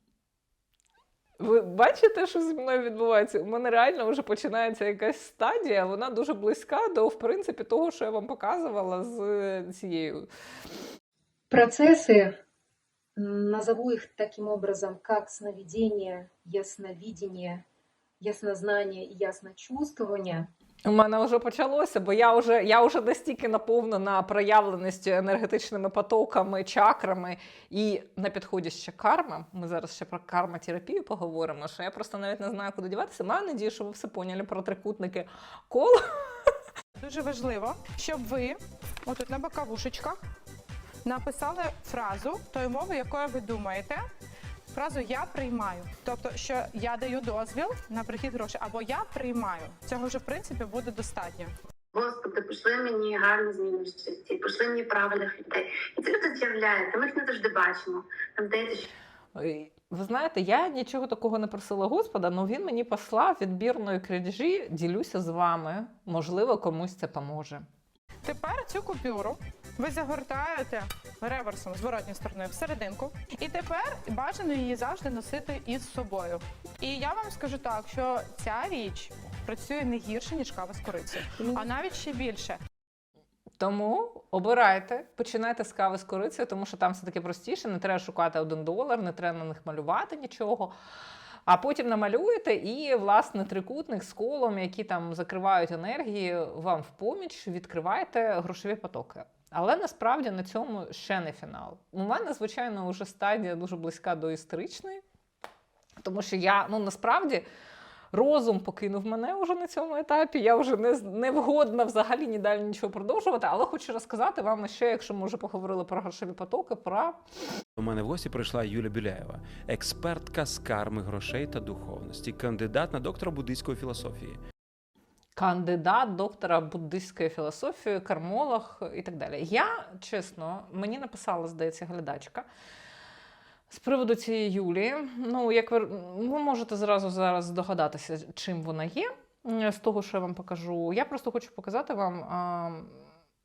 Ви бачите, що зі мною відбувається? У мене реально вже починається якась стадія, вона дуже близька до, в принципі, того, що я вам показувала з е, цією. Процессы, назову их таким образом, как сновидение, ясновидение, яснознание и ясночувствование, У мене вже почалося, бо я вже, я вже настільки наповнена проявленістю енергетичними потоками, чакрами і на підході ще карма. Ми зараз ще про карма-терапію поговоримо, що я просто навіть не знаю, куди діватися. Маю надію, що ви все поняли про трикутники коло. Дуже важливо, щоб ви отут на боковушечках написали фразу тою мовою, якою ви думаєте. Фразу я приймаю. Тобто, що я даю дозвіл на прихід грошей, або я приймаю. Цього вже в принципі буде достатньо. Господи, пошли мені гарні зміни в житті, пошли мені правильних людей. І це люди з'являється. Ми їх не завжди бачимо. Там що Ви знаєте, я нічого такого не просила Господа, але він мені послав відбірної крінжі, ділюся з вами. Можливо, комусь це поможе. Тепер цю купюру ви загортаєте реверсом зворотньою стороною всерединку. І тепер бажано її завжди носити із собою. І я вам скажу так, що ця річ працює не гірше, ніж кава з корицею, а навіть ще більше. Тому обирайте, починайте з кави з корицею, тому що там все таки простіше, не треба шукати один долар, не треба на них малювати нічого. А потім намалюєте і, власне, трикутник з колом, які там закривають енергії, вам в поміч, відкривайте грошові потоки. Але насправді на цьому ще не фінал. У мене, звичайно, вже стадія дуже близька до історичної, тому що я ну насправді розум покинув мене вже на цьому етапі. Я вже не, не вгодна взагалі ні далі нічого продовжувати. Але хочу розказати вам ще, якщо ми вже поговорили про грошові потоки, про У мене в гості прийшла Юля Біляєва, експертка з карми грошей та духовності, кандидат на доктора буддийської філософії. Кандидат доктора буддистської філософії, кармолог і так далі. Я чесно, мені написала, здається, глядачка. З приводу цієї Юлії, ну як ви, ви можете зразу зараз здогадатися, чим вона є, з того, що я вам покажу. Я просто хочу показати вам, а,